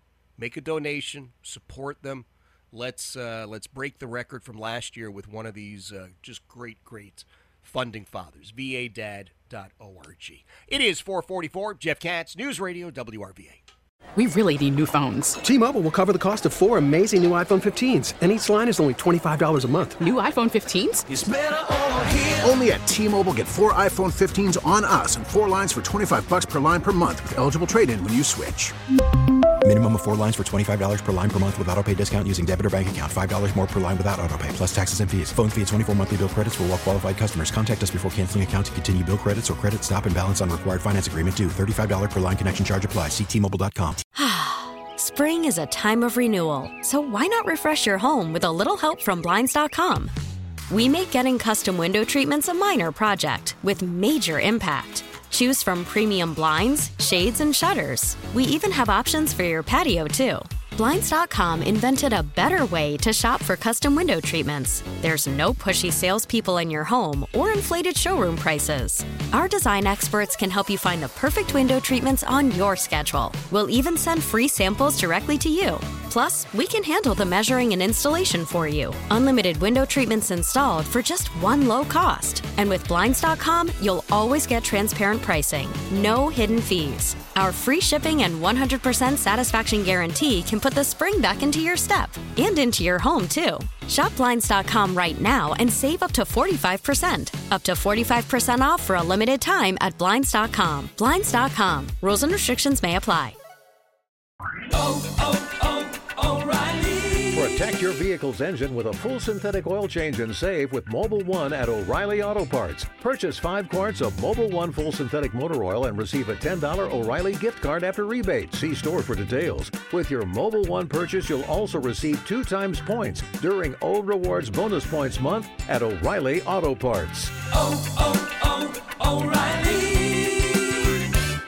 Make a donation, support them. Let's uh, let's break the record from last year with one of these uh, just great, great funding fathers. vadad.org. It is 444. Jeff Katz, News Radio, WRVA. We really need new phones. T-Mobile will cover the cost of four amazing new iPhone 15s, and each line is only $25 a month. New iPhone 15s? Only at T-Mobile get four iPhone 15s on us and four lines for 25 bucks per line per month with eligible trade-in when you switch. Minimum of four lines for $25 per line per month with auto pay discount using debit or bank account. $5 more per line without auto pay, plus taxes and fees. Phone fee at 24 monthly bill credits for all well qualified customers. Contact us before canceling account to continue bill credits or credit stop and balance on required finance agreement due. $35 per line connection charge apply. Ctmobile.com. Spring is a time of renewal, so why not refresh your home with a little help from Blinds.com? We make getting custom window treatments a minor project with major impact. Choose from premium blinds, shades, and shutters. We even have options for your patio, too. Blinds.com invented a better way to shop for custom window treatments. There's no pushy salespeople in your home or inflated showroom prices. Our design experts can help you find the perfect window treatments on your schedule. We'll even send free samples directly to you. Plus, we can handle the measuring and installation for you. Unlimited window treatments installed for just one low cost. And with Blinds.com, you'll always get transparent pricing, no hidden fees. Our free shipping and 100% satisfaction guarantee can put the spring back into your step and into your home, too. Shop Blinds.com right now and save up to 45%. Up to 45% off for a limited time at Blinds.com. Blinds.com. Rules and restrictions may apply. Oh, oh, Protect your vehicle's engine with a full synthetic oil change and save with Mobil 1 at O'Reilly Auto Parts. Purchase five quarts of Mobil 1 full synthetic motor oil and receive a $10 O'Reilly gift card after rebate. See store for details. With your Mobil 1 purchase, you'll also receive two times points during O'Rewards Bonus Points Month at O'Reilly Auto Parts. Oh, oh, oh, O'Reilly